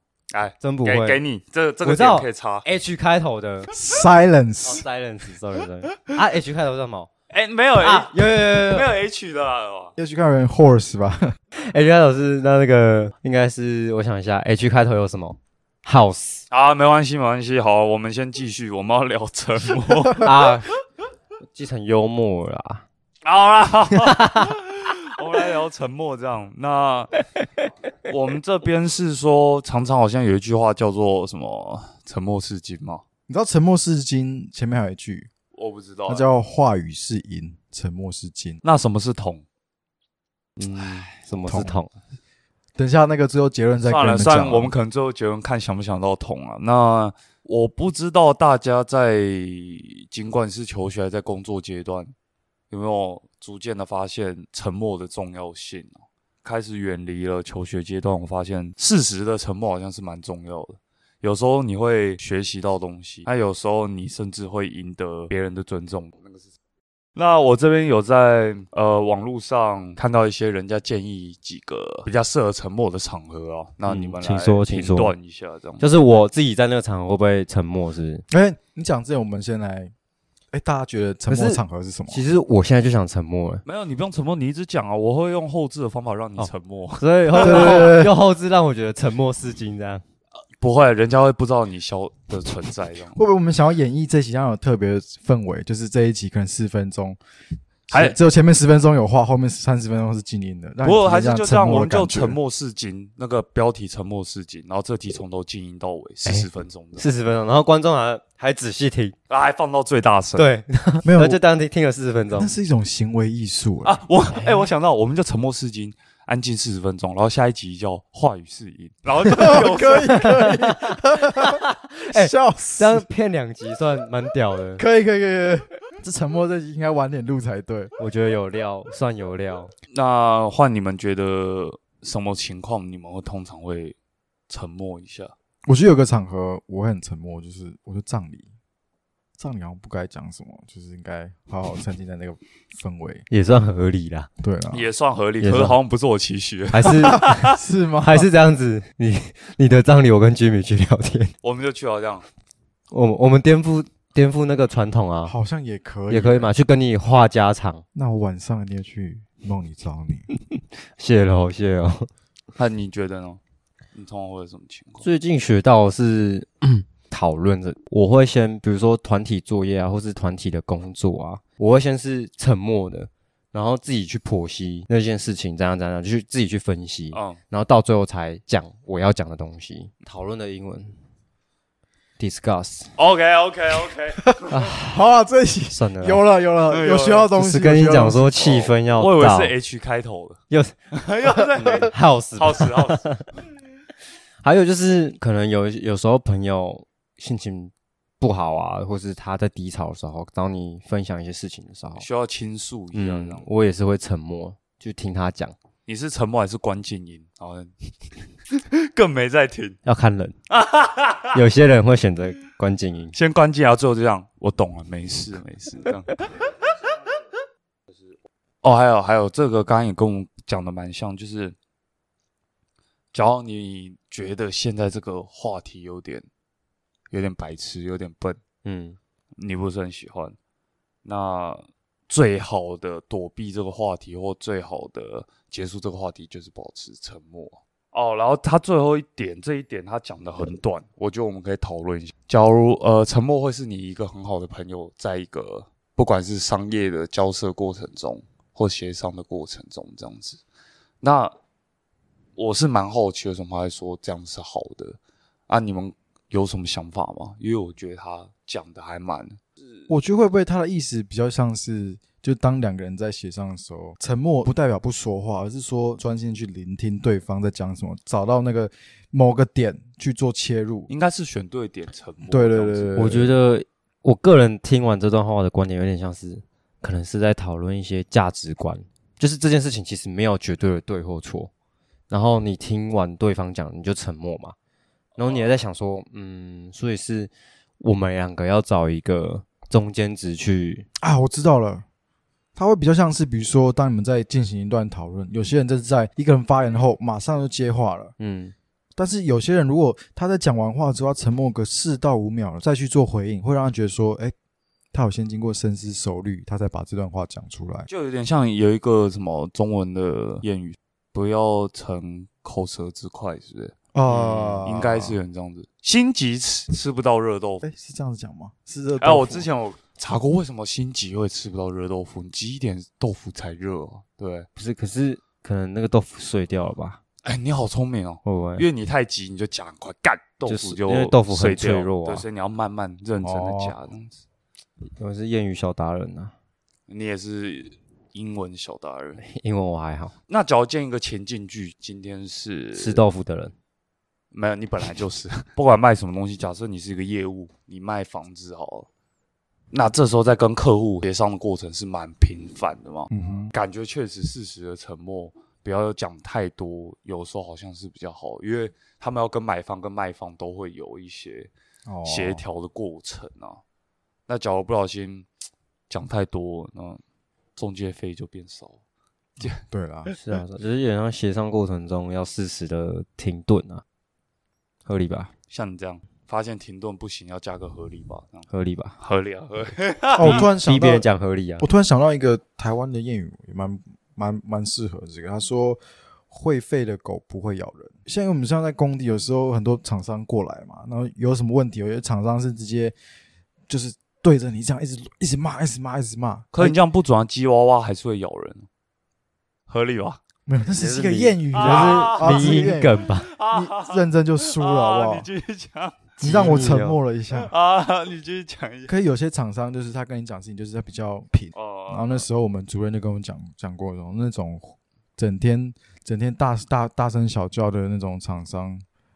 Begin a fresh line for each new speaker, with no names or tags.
哎，
真不
给给
会。
你这这
我
个
知道
点可以插。
H 开头的
silence？
，silence，sorry sorry。啊，H 开头叫什么？
哎、没有 H，、
啊，有有有有
没
有
有 H 的啊、哦
要去看人 horse 吧？
，H 开头是那那个应该是我想一下，H 开头有什么？House
啊，没关系没关系，好，我们先继续，我们要聊沉 默。
啊，继承幽默了啦。
好啦， 我们来聊沉默这样。 那我们这边是说，常常好像有一句话叫做什么“沉默是金”吗？
你知道“沉默是金”前面还有一句，
我不知道
那叫“话语是银，沉默是金
那什么是铜？
嗯，什么
桶
是桶？”。
等一下那个最后结论再跟
算
你
了
们
算
讲
了，
啊。
我们可能最后结论看想不想到铜啊。那我不知道大家在尽管是求学还是在工作阶段，有没有逐渐的发现沉默的重要性啊、开始远离了求学阶段，我发现适时的沉默好像是蛮重要的。有时候你会学习到东西，那有时候你甚至会赢得别人的尊重。那个是那我这边有在呃网络上看到一些人家建议几个比较适合沉默的场合啊，那
嗯
你们来
请说请
评
说
断一下这样。
就是我自己在那个场合会不会沉默？是不是？
哎，你讲之前，我们先来。哎，大家觉得沉
可
默
是
场合是什么？
其实我现在就想沉默了，
没有，你不用沉默，你一直讲啊，我会用后置的方法让你
哦
沉默。
所以后
对对对对
又后置让我觉得沉默是金这样。
不会，人家会不知道你消的存在这样。
会不会我们想要演绎这集，让有特别的氛围？就是这一集可能四分钟，
还
只只有前面十分钟有话，后面三十分钟是静音的。让
不过
你
还是
体验
就这
沉
样，
默
我
的
们就
感觉
沉。默是金，那个标题沉默是金，然后这题从头静音到尾，四
哎
十分钟的，
四十分钟，然后观众还还仔细听，
啊还放到最大声。
对，
没
然后
有，
就当听听了四十分钟
那。是一种行为艺术啊。
啊，我哎、我想到，我们就沉默是金，安静四十分钟，然后下一集叫话语是音，然后就有
可以可以，
哎
笑死
这！样骗两集算蛮屌的，
可以可以可以可以， 这沉默这集应该晚点录才对。
我觉得有料，算有料。
那换你们觉得什么情况你们会通常会沉默一下？
我觉得有个场合我会很沉默，就是我就葬礼，葬礼好像不该讲什么，就是应该好好沉浸在那个氛围。
也算合理啦，
对了，
也算合理，
也
可是
算
好像不是我期许。
还是
是吗？
还是这样子。你你的葬礼，我跟居米去聊天，
我们就去好像
我们我们颠覆颠覆那个传统啊，
好像也可以，
也可以嘛，？去跟你话家常，
那我晚上一定要去梦里找你。
谢喽谢哦喽。
那你觉得呢？你通常会有什么情况？
最近学到的是 讨论的，我会先比如说团体作业啊，或是团体的工作啊，我会先是沉默的，然后自己去剖析那件事情怎样怎样，就去自己去分析，
哦
嗯，
然后到最后才讲我要讲的东西。讨论的英文，discuss，
OK OK OK，
好啊，这一集
算了啦。
有了有了，
嗯
有
有
学到
只
东西。
是跟你
有学到
讲
东西，
说气氛要
我以
到
为是 H 开头的，
又
又在
house 吧
耗时耗时。
还有就是，可能有有时候朋友心情不好啊，或是他在低潮的时候，找你分享一些事情的时候，
需要倾诉一下这
嗯
样，。
我也是会沉默，就听他讲。
你是沉默还是关静音？好 像更没在听。
要看人，有些人会选择关静音。
先关机，然后最后就这样，我懂了，没事没事，这样。 哦，还有还有，这个刚刚也跟我们讲的蛮像，就是，假如你觉得现在这个话题有点有点白痴，有点笨，
嗯，
你不是很喜欢，那最好的躲避这个话题或最好的结束这个话题就是保持沉默。哦，然后他最后一点这一点他讲的很短，我觉得我们可以讨论一下。假如呃，沉默会是你一个很好的朋友，在一个不管是商业的交涉过程中或协商的过程中这样子，那我是蛮好奇为什么他会说这样是好的啊？你们有什么想法吗？因为我觉得他讲的还蛮
我觉得会不会他的意思比较像是，就当两个人在协商的时候，沉默不代表不说话，而是说专心去聆听对方在讲什么，找到那个某个点去做切入。
应该是选对点沉默。
对对
这样子
对对
我觉得我个人听完这段话的观点有点像是，可能是在讨论一些价值观，就是这件事情其实没有绝对的对或错。然后你听完对方讲，你就沉默嘛，然后你也在想说，嗯，所以是我们两个要找一个中间值去，
啊，我知道了，他会比较像是，比如说，当你们在进行一段讨论，有些人这是在一个人发言后马上就接话了，
嗯，
但是有些人如果他在讲完话之后他沉默个四到五秒再去做回应，会让他觉得说，哎、他有先经过深思熟虑，他才把这段话讲出来。
就有点像有一个什么中文的谚语，不要逞口舌之快，是不是？
啊、
嗯应该是有人这样子，心急吃吃不到热豆腐
哎、。是这样子讲吗？是这。
哎、我之前有查过，为什么心急会吃不到热豆腐？你急一点豆腐才热、啊，对不对。
不是，可是可能那个豆腐碎掉了吧，
哎、你好聪明哦，
会不会
因？为你太急，你就夹很快，干豆
就
腐
是
就
因为豆腐很
碎掉
脆弱啊哦
对，所以你要慢慢认真的夹这样子。
我是谚语小达人啊，
你也是英文小达人，
英文我还好，
那只要建一个前进句，今天是
吃豆腐的 人，
没有，你本来就是， 不管卖什么东西，假设你是一个业务，你卖房子好了，那这时候在跟客户协商的过程是蛮频繁的嘛，
嗯哼，
感觉确实适时的沉默，不要讲太多，有时候好像是比较好，因为他们要跟买方跟卖方都会有一些
哦
协。调的过程啊。那假如不小心讲太多，那中介费就变少了。
对 啦，
是啊，是啊就是有点像协商过程中要适时的停顿啊，合理吧？
像你这样发现停顿不行，要加个合理吧，这样
合理吧？
合理啊，合理。
哦，我突然想
逼
到
别，人讲合理啊
我，突然想到一个台湾的谚语，也蛮蛮蛮适合这个。他说：“会吠的狗不会咬人。”像因为我们像在工地，有时候很多厂商过来嘛，然后有什么问题，有些厂商是直接就是对着你这样一直一直骂，一直骂，一直骂。
可你这样不准啊，鸡娃娃还是会咬人，合理吧？
没有，那是一个
你
谚语，
啊
啊
迷
这
音
个谚语啊
梗吧？
你认真就输了，好 不
你
好？
继续讲
你让我沉默了一下。
啊，你继续讲一下。
可以有些厂商就是他跟你讲事情，就是他比较平。然后
哦，
那时候我们主任就跟我们讲讲过，那种那种整天整天大大大声小叫的那种厂商，